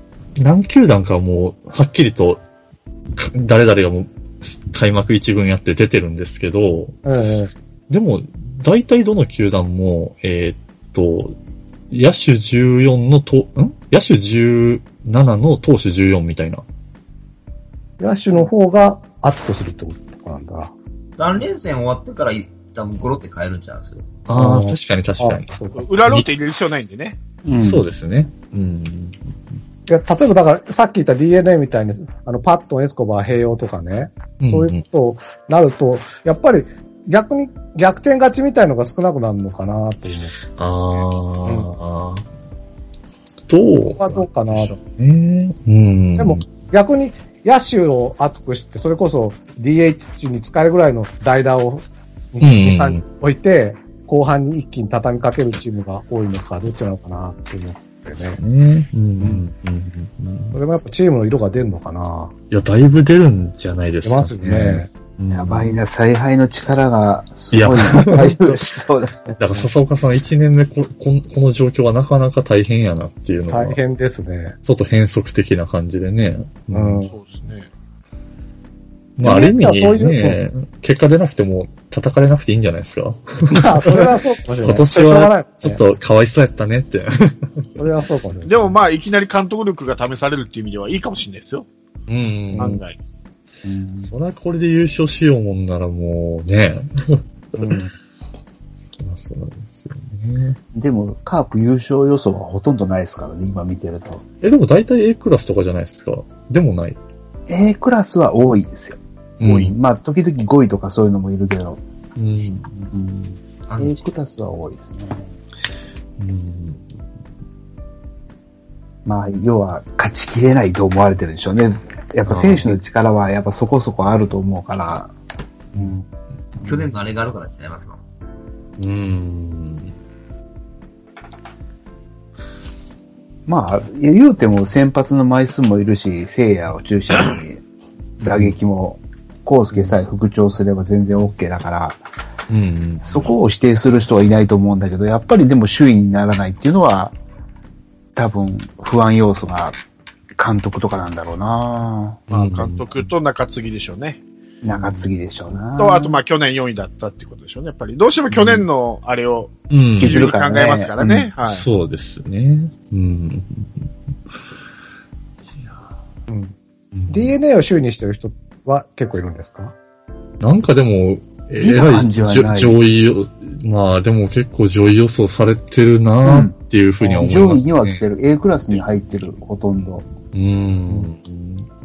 何球団かもう、はっきりと、か誰々がもう、開幕一軍やって出てるんですけど、ええでも、大体どの球団も、えーっと、野手14のと、ん野手17の投手14みたいな。野手の方が熱くするってことなんだ。 3連戦終わってから、多分ゴロって変えるんちゃうんですよ。ああ、うん確かに確かにあ。そうか。い裏ローテ入れる必要ないんでね。う。うんそうですね。うん。や例えばだから、さっき言った DNA みたいに、あの、パットン、エスコバー、併用とかね、そういうことになると、やっぱり逆に逆転勝ちみたいのが少なくなるのかなと思う。ああ、どうここはどうかなと。ねうん。でも、逆に野手を厚くして、それこそ DH に使えるぐらいの代打をうん2、3置いて、後半に一気に畳みかけるチームが多いのか、どっちなのかなって思ってね。ね、うんうんうんうんそれもやっぱチームの色が出るのかな。いや、だいぶ出るんじゃないです出か、ますよね。。やばい。な、采配の力がすごいい左右しそうだ。だから、笹岡さん1年目こ、こんこの状況はなかなか大変やなっていうのが大、変ですね。ちょっと変則的な感じでね。うん。そうですね。まあ、ある意味いやそうにいね、結果出なくても叩かれなくていいんじゃないですか。まあ、それはそうかもしれない。今年しょうがないはもんねちょっとかわいそうやったねって。それはそうかもしれない。でもまあ、いきなり監督力が試されるっていう意味ではいいかもしれないですよ。うん案外。 うんそりゃこれで優勝しようもんならもうね。うんまあそうなんですよね。でも、カープ優勝予想はほとんどないですからね、今見てると。え、でも大体 A クラスとかじゃないですか。でもない。 A クラスは多いですよ。多う。んまあ、時々5位とかそういうのもいるけど、うん。うん、あの A クラスは多いですね。うん。まあ、要は、勝ちきれないと思われてるんでしょうね。やっぱ選手の力はやっぱそこそこあると思うから、うん。去年のあれがあるから違いますかうん。まあ、言うても先発の枚数もいるし、聖夜を中心に打撃も、康介さえ復調すれば全然 OK だから、うん。そこを否定する人はいないと思うんだけど、やっぱりでも周囲にならないっていうのは、多分不安要素が監督とかなんだろうなまあ、監督と中継ぎでしょうね。中継ぎでしょうなと、あと、まあ、去年4位だったってことでしょうね。やっぱり、どうしても去年のあれをうん。基準に考えますからね。うんはい。そうですね。うん。 DNA を周囲にしてる人は結構いるんですかなんかでも、え今ら感いじじょはない上位よ、まあでも結構上位予想されてるなーっていうふうには思います、ね上位には来てる。A クラスに入ってる、ほとんど。うん。